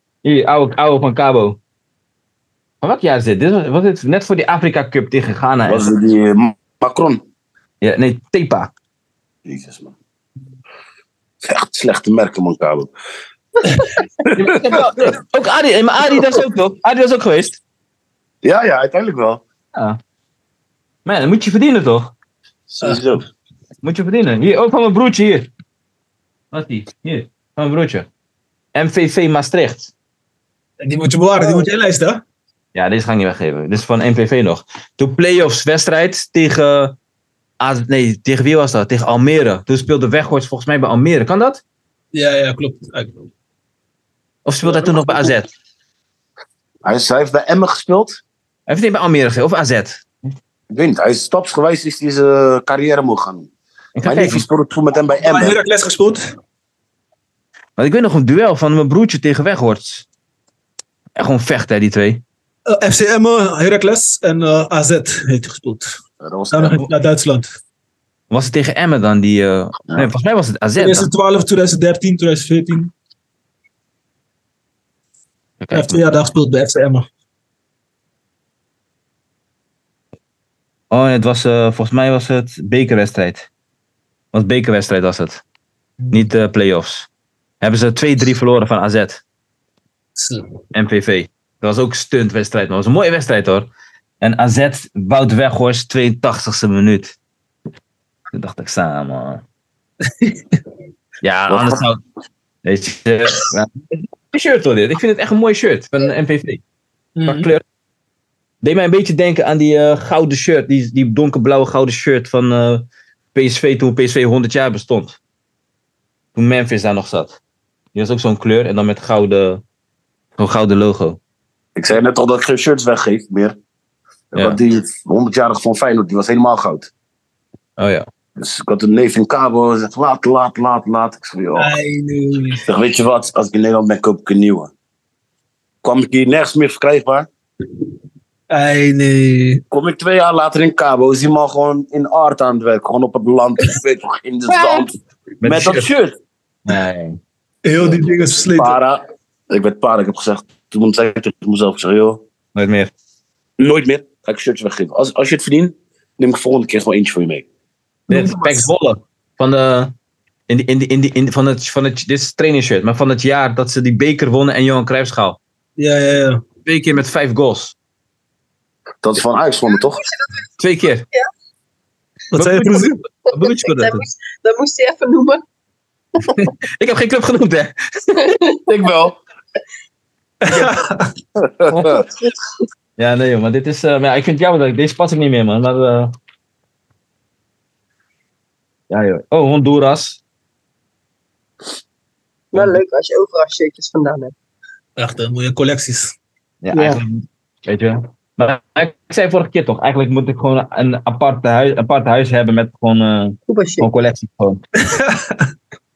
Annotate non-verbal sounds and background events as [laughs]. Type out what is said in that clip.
Hier, oude, oude van Cabo. Van welk jaar is dit? Dit was, was dit net voor die Afrika Cup tegen Ghana. hè? Was het die eh, Ma- Macron? Ja, nee, [laughs] Tepa. Jezus, man. Echt slechte merken, man, Cabo. ook Adi, eh, maar Adidas ook toch? Adidas ook geweest? Ja, ja, uiteindelijk Ah. wel. Ja. Maar ja, dat moet je verdienen, toch? Ah, Sowieso. Moet je verdienen. Hier, ook van mijn broertje, hier. Wat die? Hier, van mijn broertje. MVV Maastricht. Die moet je bewaren, die moet je inlijsten, hè? Ja, deze ga ik niet weggeven. Dit is van MVV nog. Toen playoffs wedstrijd tegen... AZ nee, tegen wie was dat? Tegen Almere. Toen speelde Weghorst volgens mij bij Almere. Kan dat? Ja, ja, klopt. Ja, klopt. Of speelde hij toen nog bij AZ? Hij Hij, is- hij heeft bij Emmen gespeeld. heeft niet bij Almere gespeeld, of AZ. Ik Ik weet niet, hij is stapsgewijs is hij zijn eh, carrière moet gaan doen. ga Mijn neefje kijken. speelde toen met hem bij Maar Emmen. Heracles gespeeld. Want ik weet nog een duel van mijn broertje tegen Weghorst. En gewoon vechten, hè, die twee. Eh, FCM, eh, Heracles en eh, AZ heeft hij gespeeld. Dat was Daarna ging Emmen. hij naar Duitsland. Was het tegen Emmen dan die... eh, Nee, volgens mij was het AZ. dan. 2012, 2013, 2014. Hij heeft twee jaar daar gespeeld bij FCM. Oh, nee, het was, eh, volgens mij was het bekerwedstrijd. Was bekerwedstrijd was het. Niet eh play-offs. Hebben ze 2-3 verloren van AZ. MPV. Dat was ook stuntwedstrijd, maar het was een mooie wedstrijd hoor. En AZ Wout Weghorst, 82e minuut. Toen dacht ik samen. ja, Wat anders zou. Weet je, eh, ja. Een shirt hoor dit. Ik vind het echt een mooi shirt van de MPV. Qua Mhm. Hmm. kleur. Deed mij een beetje denken aan die eh, gouden shirt, die, die donkerblauwe gouden shirt van eh, PSV toen PSV 100 jaar bestond. Toen Memphis daar nog zat. Die was ook zo'n kleur en dan met gouden, zo'n gouden logo. Ik zei net al dat ik geen shirts weggeef meer. Ja. Want die 100-jarige van Feyenoord, die was helemaal goud. Oh ja. Dus ik had een neef in Cabo, zegt laat, laat, laat, laat. Ik zei, joh. Nee, nee. Ik zeg, weet je wat, als ik in Nederland ben, koop ik een nieuwe. Kwam ik hier nergens meer verkrijgbaar. Nee, nee. Kom ik twee jaar later in Cabo, is die man gewoon in art aan het werk. Gewoon op het land, ik weet nog, [laughs] in de zand. Met, een dat shirt. Nee. Heel die dingen is versleten. Para. Ik werd para, ik heb gezegd, toen zei ik tegen mezelf, ik zeg, joh. Nooit meer. Nooit meer. Ga ik shirtje weggeven. Als, als je het verdient, neem ik volgende keer gewoon eentje voor je mee. Dit Pek Zwolle. Van de. In die, in die, in die, in, van het, van het, dit is het trainingsshirt, maar van het jaar dat ze die beker wonnen en Johan Cruijffschaal. Ja, ja, ja. Twee keer met vijf goals. Dat is van Ajax gewonnen, toch? Twee keer. Wat zei je precies? Wat bedoel je speelde Dat dat? moest, dat moest hij even noemen. Ik heb geen club genoemd, hè? [laughs] Ik [laughs] wel. Ja, nee, joh, maar dit is. eh, maar ja, ik vind het jammer dat ik. Deze pas ik niet meer, man. Maar, eh, Ja, joh. Oh, Honduras. Wel leuk als je overal shirtjes vandaan hebt. Echt, hè, mooie collecties. Ja, Ja. eigenlijk. Weet je wel. Maar ik zei vorige keer toch, eigenlijk moet ik gewoon een apart huis, apart huis hebben met gewoon. eh, Voetbal shit. Gewoon collectie gewoon.